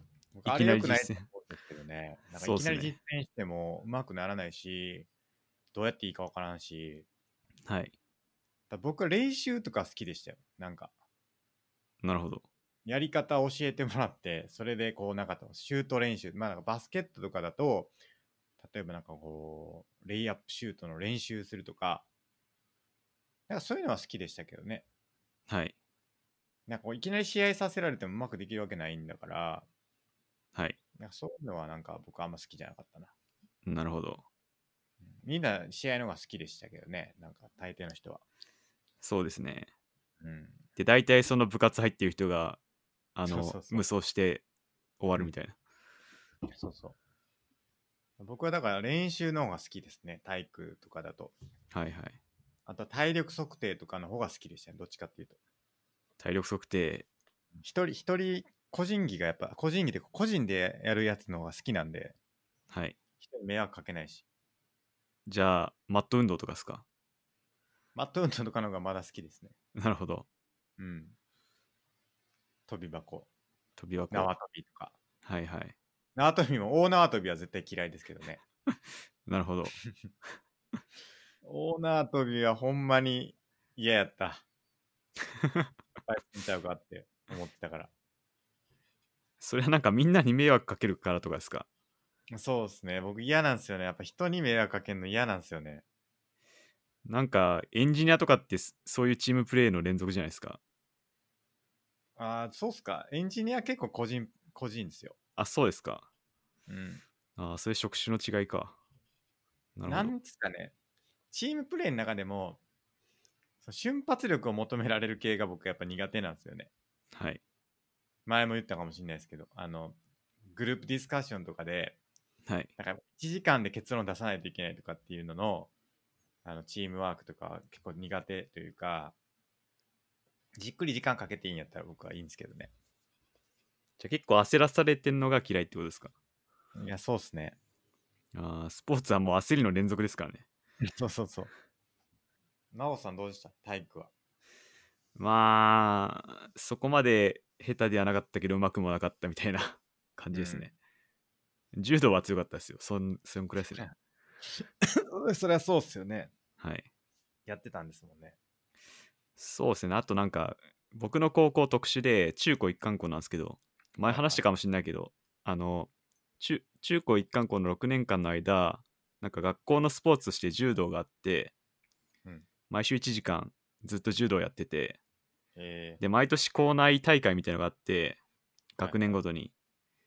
僕あいきれな良りくないと実践思うんですけどね。なんかそういっきすなねり実践してもうまくならないし、どうやっていいか分からんし、はい。だから僕は練習とか好きでしたよ。なんか、なるほど。やり方を教えてもらって、それでこう、なんかシュート練習、まあなんかバスケットとかだと、例えばなんかこう、レイアップシュートの練習するとか、なんかそういうのは好きでしたけどね。はい。なんかこういきなり試合させられてもうまくできるわけないんだから、はい。なんかそういうのはなんか僕あんま好きじゃなかったな。なるほど。みんな試合の方が好きでしたけどね、なんか大抵の人は。そうですね。うん。で、大体その部活入ってる人が、あそうのそう、そう無双して終わるみたいな。そうそう。僕はだから練習の方が好きですね、体育とかだと。はいはい。あとは体力測定とかの方が好きでしたね、どっちかっていうと。体力測定。一人一人個人技がやっぱ個人技で個人でやるやつの方が好きなんではい。人に迷惑かけないしじゃあ、マット運動とかですかマット運動とかの方がまだ好きですね。 なるほど。うん。飛び箱、飛び箱。縄は跳びとか。いはい。縄跳びも大縄跳びは絶対嫌いですけどね。なるほど。大縄跳びはほんまに嫌やった。はい、ちゃうかって思ってたから。それはなんかみんなに迷惑かけるからとかですかそうですね。僕嫌なんですよね。やっぱ人に迷惑かけるの嫌なんですよね。なんかエンジニアとかってすそういうチームプレーの連続じゃないですかああ、そうっすか。エンジニア結構個人、個人ですよ。あそうですかうん。あーそれ職種の違いかなるなほどんですかね。チームプレーの中でも、その瞬発力を求められる系が僕やっぱ苦手なんですよね。はい前も言ったかもしれないですけど、あの、グループディスカッションとかで、はいなんか1時間で結論出さないといけないとかっていうのの、あのチームワークとかは結構苦手というか、じっくり時間かけていいんやったら僕はいいんですけどね。じゃあ結構焦らされてんのが嫌いってことですかいや、そうっすね。あースポーツはもう焦りの連続ですからねそうそうそう。なおさんどうでした体育は。まあそこまで下手ではなかったけどうまくもなかったみたいな感じですね、柔道は強かったですよそんそんくらいですねそれはそうっすよね。はいやってたんですもんね。そうですねあとなんか僕の高校特殊で中高一貫校なんですけどは前いはい話したかもしれないけどあの中中高一貫校の6年間の間なんか学校のスポーツとして柔道があって、うん毎週1時間ずっと柔道やっててえで毎年校内大会みたいなのがあってはいはい学年ごとに、